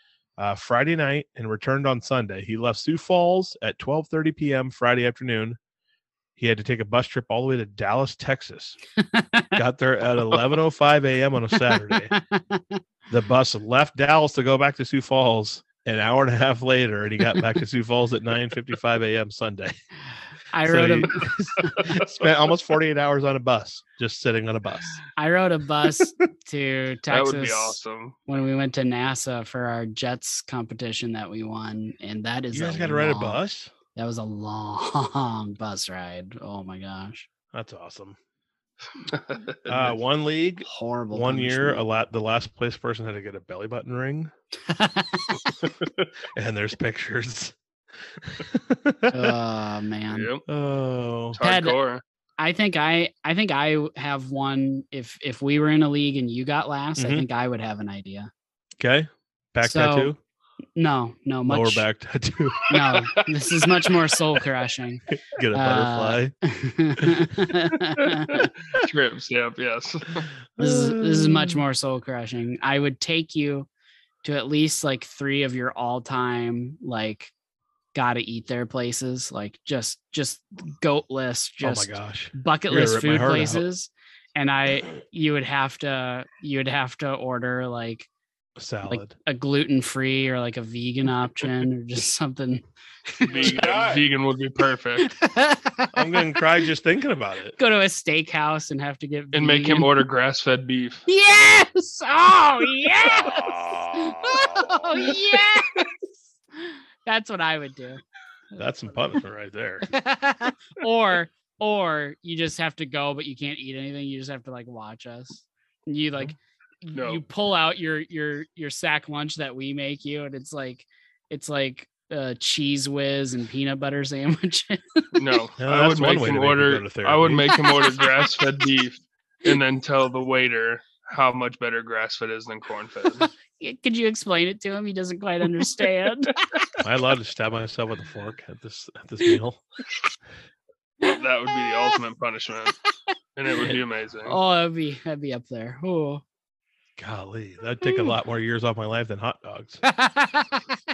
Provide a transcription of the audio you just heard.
uh, Friday night and returned on Sunday. He left Sioux Falls at 12:30 p.m. Friday afternoon. He had to take a bus trip all the way to Dallas, Texas. Got there at 11:05 a.m. on a Saturday the bus left Dallas to go back to Sioux Falls an hour and a half later, and he got back to Sioux Falls at 9:55 a.m. Sunday. I So rode a he spent almost 48 hours on a bus, just sitting on a bus. I rode a bus to Texas That would be awesome. when we went to NASA for our jets competition that we won. And that is you guys got to ride a bus? That was a long bus ride. Oh my gosh. That's awesome. Uh, one league, Horrible. one year, a punishment. lot. The last place person had to get a belly button ring, and there's pictures. oh man. yep. oh, It's Ted- hardcore. I think I I think I w- have one if if we were in a league and you got last, I Mhm. think I would have an idea. okay. Back So, tattoo, No, no, much lower back tattoo. no. This is much more soul crushing. get a Uh, butterfly. this Trips. Yep. Yes. is this is much Uh, more soul crushing. I would take you to at least like three of your all time like gotta eat their places, like just just goat list, just oh my gosh. bucket You're gonna list rip my food heart out. places. And I you would have to you would have to order like Salad. a gluten free or like a vegan option or just something. Vegan, God. vegan would be perfect. I'm going to cry just thinking about it. Go to a steakhouse and have to get And make him vegan. order grass fed beef. Yes! Oh yes! oh yes! That's what I would do. That's some punishment right there. or or you just have to go, but you can't eat anything. You just have to like watch us. And You like No. you pull out your your your sack lunch that we make you, and it's like it's like uh cheese whiz and peanut butter sandwiches. No, No, I that's would one make way him to make him order. go to I would therapy. make him order grass fed beef, and then tell the waiter how much better grass fed is than corn fed. Could you explain it to him? He doesn't quite understand. Am I allowed to stab myself with a fork at this at this meal? That would be the ultimate punishment, and it would be amazing. oh, that'd be that'd be up there. Oh. Golly, that'd take a lot more years off my life than hot dogs.